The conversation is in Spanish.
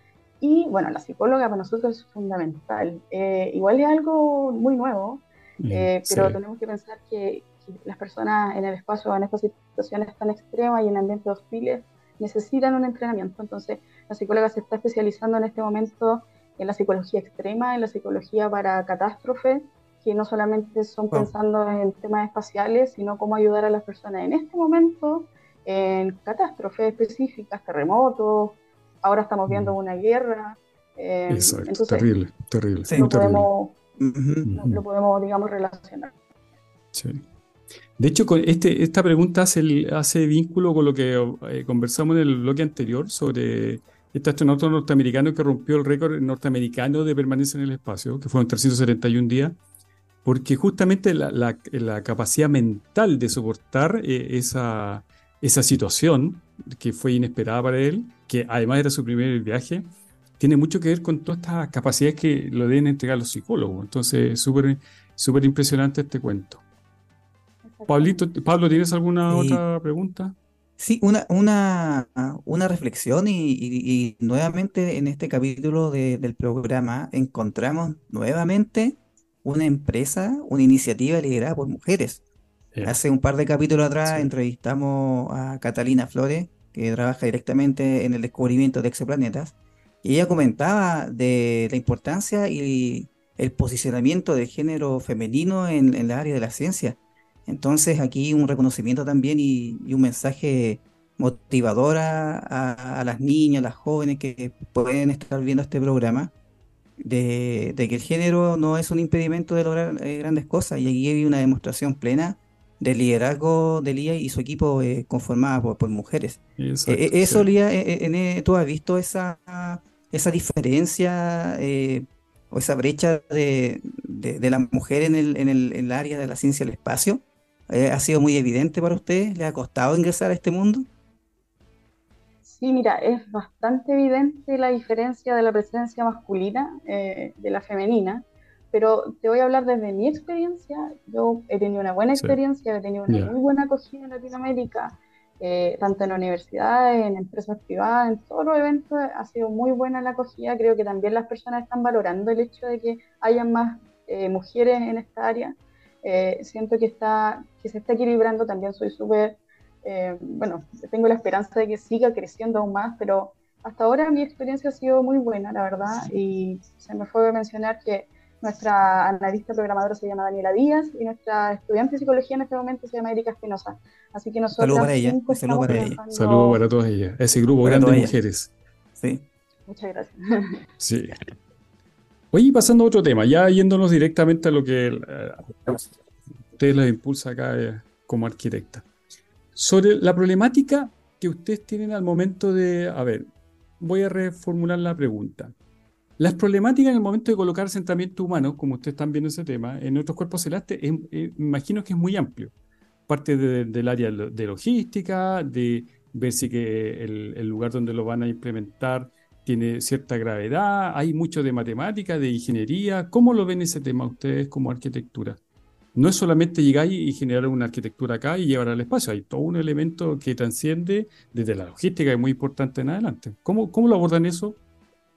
Y bueno, la psicóloga para nosotros es fundamental. igual es algo muy nuevo, pero tenemos que pensar que, las personas en el espacio, en estas situaciones tan extremas y en ambientes hostiles, necesitan un entrenamiento. Entonces, la psicóloga se está especializando en este momento en la psicología extrema, en la psicología para catástrofes, que no solamente son pensando en temas espaciales, sino cómo ayudar a las personas en este momento en catástrofes específicas, terremotos, ahora estamos viendo mm. una guerra. Eh, Exacto, terrible, terrible. lo, Podemos, lo podemos, digamos, relacionar. Sí. De hecho, este, esta pregunta hace, vínculo con lo que eh, conversamos en el bloque anterior sobre este astronauta norteamericano que rompió el récord norteamericano de permanencia en el espacio, que fueron 371 días, porque justamente la, capacidad mental de soportar eh, esa, esa situación que fue inesperada para él, que además era su primer viaje, tiene mucho que ver con todas estas capacidades que lo deben entregar los psicólogos. Entonces, súper súper impresionante este cuento. Pablito, Pablo, ¿tienes alguna otra pregunta? Sí, una, una, una reflexión y, nuevamente en este capítulo del programa encontramos nuevamente una empresa, una iniciativa liderada por mujeres. Hace un par de capítulos atrás entrevistamos a Catalina Flores, que trabaja directamente en el descubrimiento de exoplanetas, y ella comentaba de la importancia y el posicionamiento del género femenino en, en la área de la ciencia. Entonces aquí un reconocimiento también y, un mensaje motivador a, las niñas, a las jóvenes que pueden estar viendo este programa, de, que el género no es un impedimento de lograr eh, grandes cosas. Y aquí hay una demostración plena del liderazgo de Lía y su equipo eh, conformado por, mujeres. Eh, eso, Lía, ¿tú has visto esa, esa diferencia o esa brecha de, la mujer en el, en el área de la ciencia del espacio? Eh, ¿Ha sido muy evidente para usted? ¿Le ha costado ingresar a este mundo? Sí, mira, es bastante evidente la diferencia de la presencia masculina eh, de la femenina, pero te voy a hablar desde mi experiencia. Yo he tenido una buena experiencia, he tenido una muy buena acogida en Latinoamérica, eh, tanto en universidades, en empresas privadas, en todos los eventos ha sido muy buena la acogida. Creo que también las personas están valorando el hecho de que haya más mujeres en esta área. Eh, siento que, está, que se está equilibrando, también soy súper, eh, bueno, tengo la esperanza de que siga creciendo aún más, pero hasta ahora mi experiencia ha sido muy buena, la verdad, y se me fue a mencionar que nuestra analista programadora se llama Daniela Díaz y nuestra estudiante de psicología en este momento se llama Erika Espinosa. Así que nosotros... Saludos para ella. Saludos para ella. Saludos para todas ellas. Ese grupo grande de mujeres. Sí. Muchas gracias. Sí. Oye, pasando a otro tema, ya yéndonos directamente a lo que eh, ustedes les impulsa acá eh, como arquitecta. Sobre la problemática que ustedes tienen al momento de, a ver, voy a reformular la pregunta. Las problemáticas en el momento de colocar asentamientos humanos, como ustedes están viendo ese tema, en otros cuerpos celestes, imagino que es muy amplio. Parte del área de logística, de ver si que el, lugar donde lo van a implementar tiene cierta gravedad, hay mucho de matemática, de ingeniería. ¿Cómo lo ven ese tema ustedes como arquitectura? No es solamente llegar y generar una arquitectura acá y llevar al espacio, hay todo un elemento que transciende desde la logística, que es muy importante en adelante. ¿Cómo, cómo lo abordan eso?